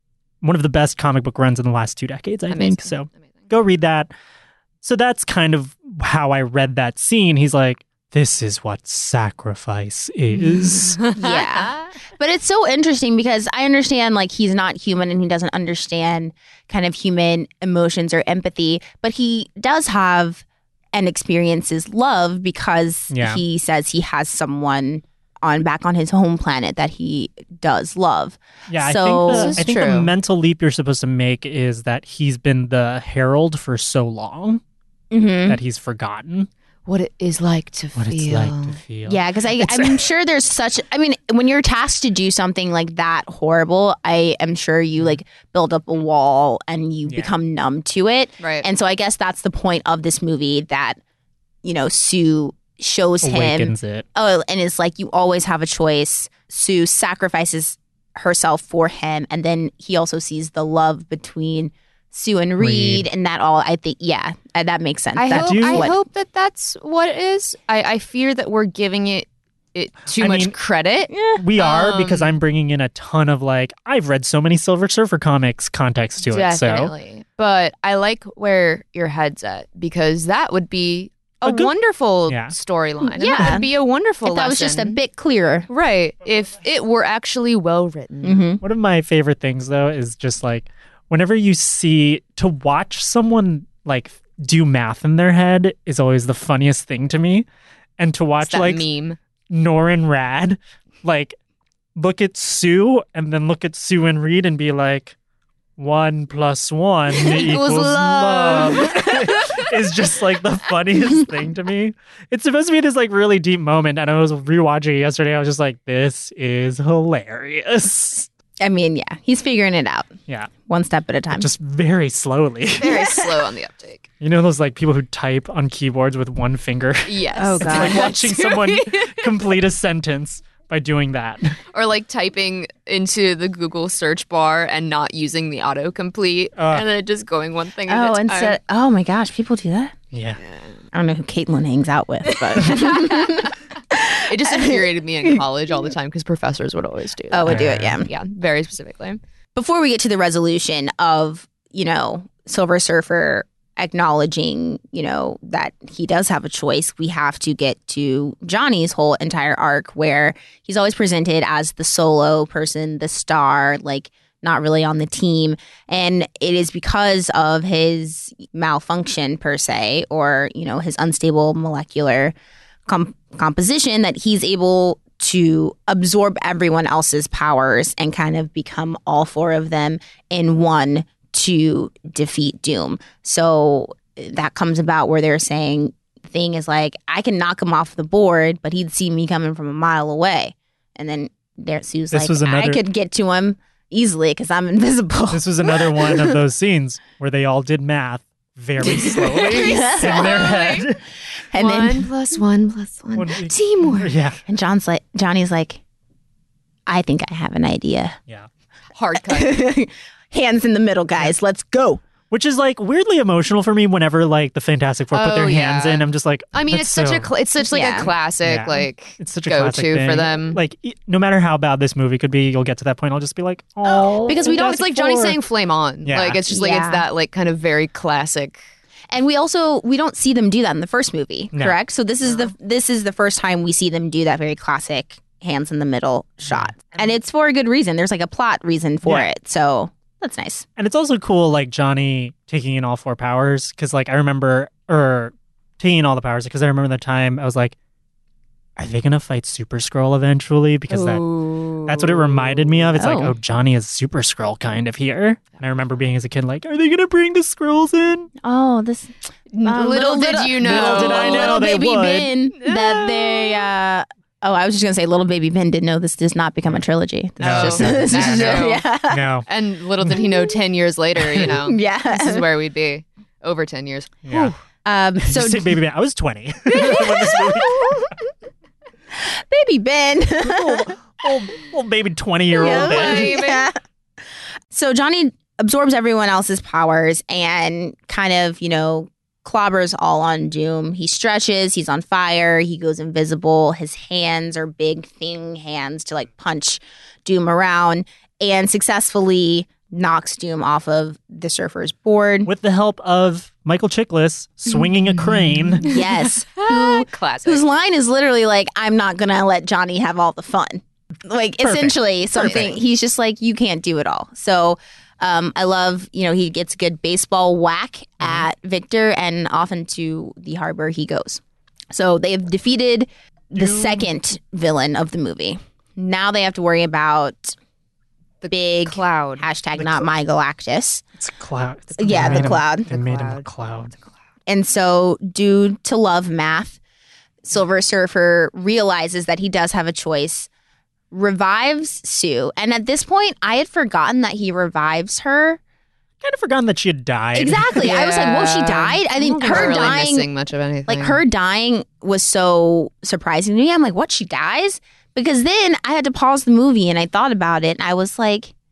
one of the best comic book runs in the last two decades, I Amazing. think. So Amazing. go read that. So that's kind of how I read that scene. He's like, this is what sacrifice is. Yeah. But it's so interesting because I understand like he's not human and he doesn't understand kind of human emotions or empathy, but he does have and experiences love because Yeah. he says he has someone on back on his home planet that he does love. yeah, I So- think, the, This is I think true. the mental leap you're supposed to make is that he's been the herald for so long Mm-hmm. that he's forgotten What it is like to what feel. it's like to feel. Yeah, because I'm sure there's such. I mean, when you're tasked to do something like that horrible, I am sure you like build up a wall and you Mm-hmm. Yeah. become numb to it. Right. And so I guess that's the point of this movie that, you know, Sue shows him. Awakens it. Oh, and it's like you always have a choice. Sue sacrifices herself for him. And then he also sees the love between Sue and Reed. Reed. And that all, I think, yeah, uh, that makes sense. I That's hope, I what- hope that that's what it is. I, I fear that we're giving it it too I much mean- credit. We are because Um, I'm bringing in a ton of like I've read so many Silver Surfer comics context to it. So Definitely. But I like where your head's at because that would be a, A good- wonderful Yeah. storyline. And Yeah. That would be a wonderful if that was just a lesson. bit clearer. Right. If it were actually well written. Mm-hmm. One of my favorite things though is just like whenever you see to watch someone like do math in their head is always the funniest thing to me. And to It's watch that like meme. Norin Rad like look at Sue and then look at Sue and Reed and be like one plus one equals love." love is just like the funniest thing to me. It's supposed to be this like really deep moment, and I was rewatching it yesterday. I was just like, "This is hilarious." I mean, yeah, he's figuring it out Yeah, one step at a time. just very slowly. Very slow on the uptake. You know those like people who type on keyboards with one finger, Yes. Oh, God. like watching That's someone right. complete a sentence by doing that. or like typing into the Google search bar and not using the autocomplete Uh. and then just going one thing at oh, a and time. so, oh my gosh, people do that. Yeah. I don't know who Caitlin hangs out with, but it just infuriated me in college all the time because professors would always do. oh, that. we do it. Yeah. yeah, very specifically. Before we get to the resolution of you know Silver Surfer acknowledging you know that he does have a choice, we have to get to Johnny's whole entire arc where he's always presented as the solo person, the star, like not really on the team. And it is because of his malfunction, per se, or, you know, his unstable molecular com- composition that he's able to absorb everyone else's powers and kind of become all four of them in one to defeat Doom. So that comes about where they're saying, thing is like, I can knock him off the board, but he'd see me coming from a mile away. And then there, Sue's This like, was I another- could get to him easily because I'm invisible. This was another one of those scenes where they all did math very slowly in their head. And one then plus one plus one. Teamwork. Yeah. And John's like Johnny's like, I think I have an idea. Yeah. Hard cut. Hands in the middle, guys. Let's go. Which is like weirdly emotional for me whenever like the Fantastic Four put Oh, their yeah. hands in. I'm just like, I mean, that's it's such so- a cl- it's such like Yeah. a classic Yeah. like it's such a go classic to for thing. them. Like e- no matter how bad this movie could be, you'll get to that point. I'll just be like, oh, because we don't. It's like Fantastic Johnny Four. saying "flame on." Yeah. Like it's just like Yeah. it's that like kind of very classic. And we also we don't see them do that in the first movie, No. correct? So this is the this is the first time we see them do that very classic hands in the middle shot. And it's for a good reason. There's like a plot reason for Yeah. it. So that's nice. And it's also cool, like Johnny taking in all four powers, because like I remember, or taking in all the powers, because I remember the time I was like, are they gonna fight Super Scroll eventually? Because that that's what it reminded me of. It's like, Oh. oh, Johnny is Super Scroll kind of here. And I remember being as a kid, like, are they gonna bring the Skrulls in? Oh, this Um, Little, did you know. did I know little they baby would. Ben that they uh Oh, I was just gonna say, little baby Ben didn't know this does not become a trilogy. This No. is just this is That's just- true. yeah, No. And little did he know, ten years later, you know, yeah. this is where we'd be over ten years. Yeah. um, so Just say, baby, man, I was twenty. when this movie- baby Ben. old, old, old baby twenty year old. Yeah. Yeah. So Johnny absorbs everyone else's powers and kind of, you know, clobbers all on Doom. He stretches, he's on fire, he goes invisible. His hands are big thing hands to like punch Doom around and successfully knocks Doom off of the surfer's board. With the help of Michael Chiklis swinging a crane. Yes. Ah, classic. whose line is literally like, "I'm not gonna let Johnny have all the fun." Like Perfect. essentially something. Perfect. He's just like, "You can't do it all." So. Um, I love, you know, he gets a good baseball whack at Victor, and off into the harbor he goes. So they have defeated the second villain of the movie. Now they have to worry about the big cloud. hashtag not my Galactus. It's a cloud. Yeah, They the made him- cloud. They made him a cloud. And so, due to love math, Silver Surfer realizes that he does have a choice, revives Sue. And at this point, I had forgotten that he revives her. Kind of forgotten that she had died. Exactly. I was like, well, she Yeah. died. I think We're her really dying, missing much of anything. like her dying was so surprising to me. I'm like, what? She dies? Because then I had to pause the movie and I thought about it. And I was like,